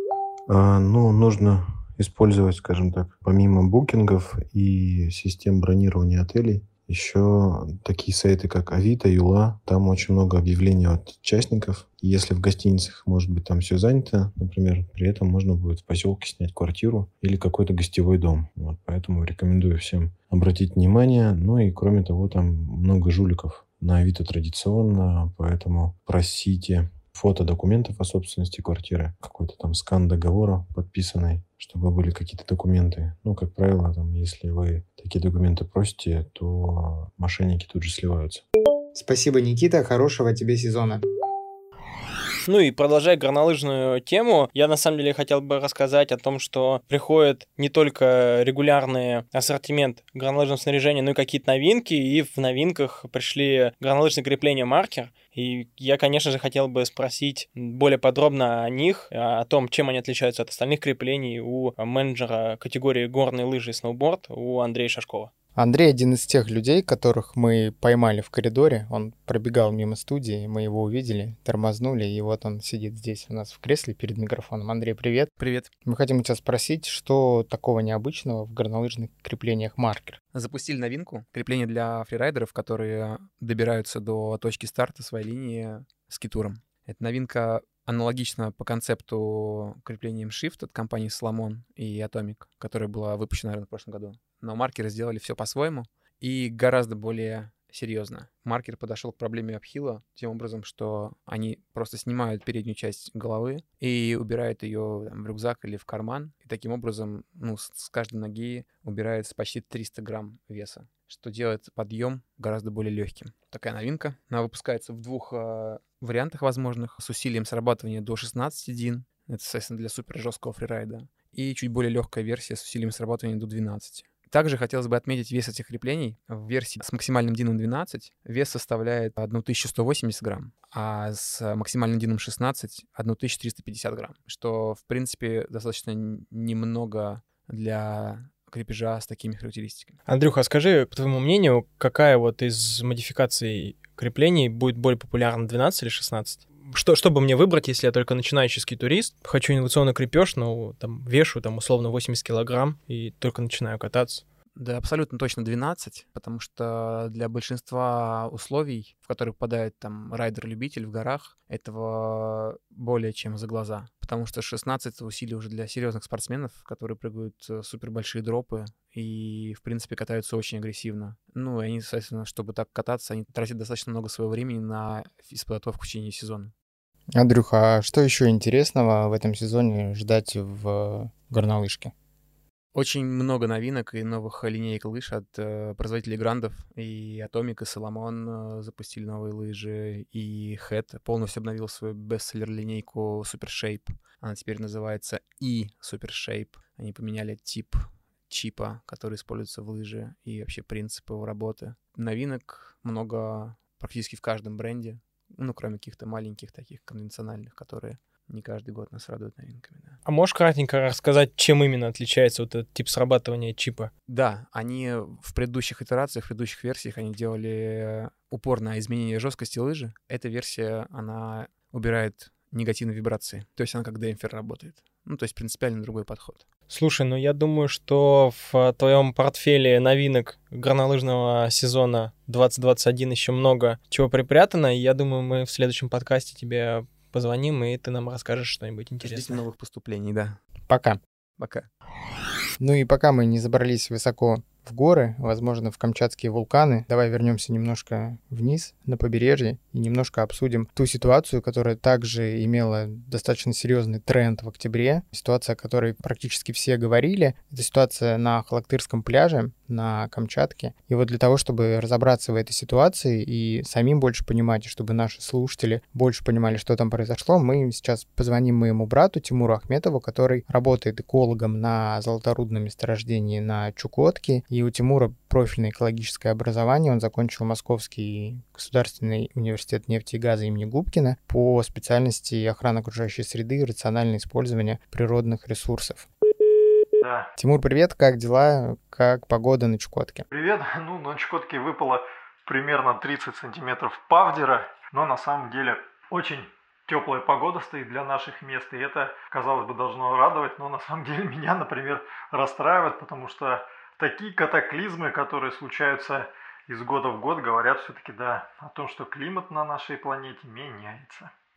А, ну, нужно использовать, скажем так, помимо букингов и систем бронирования отелей, еще такие сайты, как Авито, Юла, там очень много объявлений от участников. Если в гостиницах, может быть, там все занято, например, при этом можно будет в поселке снять квартиру или какой-то гостевой дом. Вот, поэтому рекомендую всем обратить внимание. Ну и кроме того, там много жуликов на Авито традиционно, поэтому просите фото документов о собственности квартиры, какой-то там скан договора подписанный, чтобы были какие-то документы. Ну, как правило, там, если вы такие документы просите, то мошенники тут же сливаются. Спасибо, Никита. Хорошего тебе сезона. Ну и продолжая горнолыжную тему, я на самом деле хотел бы рассказать о том, что приходит не только регулярный ассортимент горнолыжного снаряжения, но и какие-то новинки, и в новинках пришли горнолыжные крепления маркер. И я, конечно же, хотел бы спросить более подробно о них, о том, чем они отличаются от остальных креплений у менеджера категории горные лыжи и сноуборд, у Андрея Шашкова. Андрей один из тех людей, которых мы поймали в коридоре. Он пробегал мимо студии, мы его увидели, тормознули, и вот он сидит здесь у нас в кресле перед микрофоном. Андрей, привет. Привет. Мы хотим тебя спросить, что такого необычного в горнолыжных креплениях маркер? Запустили новинку, крепление для фрирайдеров, которые добираются до точки старта своей линии с китуром. Это новинка аналогично по концепту крепления Shift от компании Solomon и Atomic, которая была выпущена, наверное, в прошлом году. Но маркеры сделали все по-своему и гораздо более серьезно. Маркер подошел к проблеме апхила тем образом, что они просто снимают переднюю часть головы и убирают ее там, в рюкзак или в карман. И таким образом ну, с каждой ноги убирается почти 300 грамм веса, что делает подъем гораздо более легким. Такая новинка. Она выпускается в двух э, вариантах возможных, с усилием срабатывания до 16 дин. Это, соответственно, для супер жесткого фрирайда. И чуть более легкая версия с усилием срабатывания до 12. Также хотелось бы отметить вес этих креплений. В версии с максимальным дином 12 вес составляет 1180 грамм, а с максимальным дином 16 — 1350 грамм, что, в принципе, достаточно немного для крепежа с такими характеристиками. Андрюха, скажи, по твоему мнению, какая вот из модификаций креплений будет более популярна, 12 или 16? Что, чтобы мне выбрать, если я только начинающий турист, хочу инновационный крепеж, но там вешу там условно 80 килограмм и только начинаю кататься? Да, абсолютно точно 12, потому что для большинства условий, в которые попадает там райдер-любитель в горах, этого более чем за глаза. Потому что 16 усилий уже для серьезных спортсменов, которые прыгают э, супер большие дропы и, в принципе, катаются очень агрессивно. Ну, и они, соответственно, чтобы так кататься, они тратят достаточно много своего времени на подготовку в течение сезона. Андрюха, а что еще интересного в этом сезоне ждать в горнолыжке? Очень много новинок и новых линеек лыж от э, производителей грандов. И Atomic, и Solomon э, запустили новые лыжи, и Head полностью обновил свою бестселлер-линейку Super Shape. Она теперь называется и Super Shape. Они поменяли тип чипа, который используется в лыже, и вообще принципы его работы. Новинок много практически в каждом бренде, ну, кроме каких-то маленьких таких конвенциональных, которые не каждый год нас радуют новинками, да. А можешь кратенько рассказать, чем именно отличается вот этот тип срабатывания чипа? Да, они в предыдущих итерациях, в предыдущих версиях, они делали упор на изменение жесткости лыжи. Эта версия, она убирает негативные вибрации. То есть она как демпфер работает. Ну, то есть принципиально другой подход. Слушай, ну я думаю, что в твоем портфеле новинок горнолыжного сезона 2021 еще много чего припрятано, и я думаю, мы в следующем подкасте тебе позвоним, и ты нам расскажешь что-нибудь интересное. Ждите новых поступлений, да. Пока. Пока. Ну и пока мы не забрались высоко в горы, возможно, в камчатские вулканы. Давай вернемся немножко вниз, на побережье, и немножко обсудим ту ситуацию, которая также имела достаточно серьезный тренд в октябре. Ситуация, о которой практически все говорили. Это ситуация на Халактырском пляже на Камчатке. И вот для того, чтобы разобраться в этой ситуации и самим больше понимать, и чтобы наши слушатели больше понимали, что там произошло, мы сейчас позвоним моему брату Тимуру Ахметову, который работает экологом на золоторудном месторождении на Чукотке и у Тимура профильное экологическое образование. Он закончил Московский государственный университет нефти и газа имени Губкина по специальности охрана окружающей среды и рациональное использование природных ресурсов. Да. Тимур, привет, как дела? Как погода на Чукотке? Привет. Ну, на Чукотке выпало примерно 30 сантиметров павдера, но на самом деле очень теплая погода стоит для наших мест, и это, казалось бы, должно радовать, но на самом деле меня, например, расстраивает, потому что такие катаклизмы, которые случаются из года в год, говорят все-таки, да, о том, что климат на нашей планете меняется.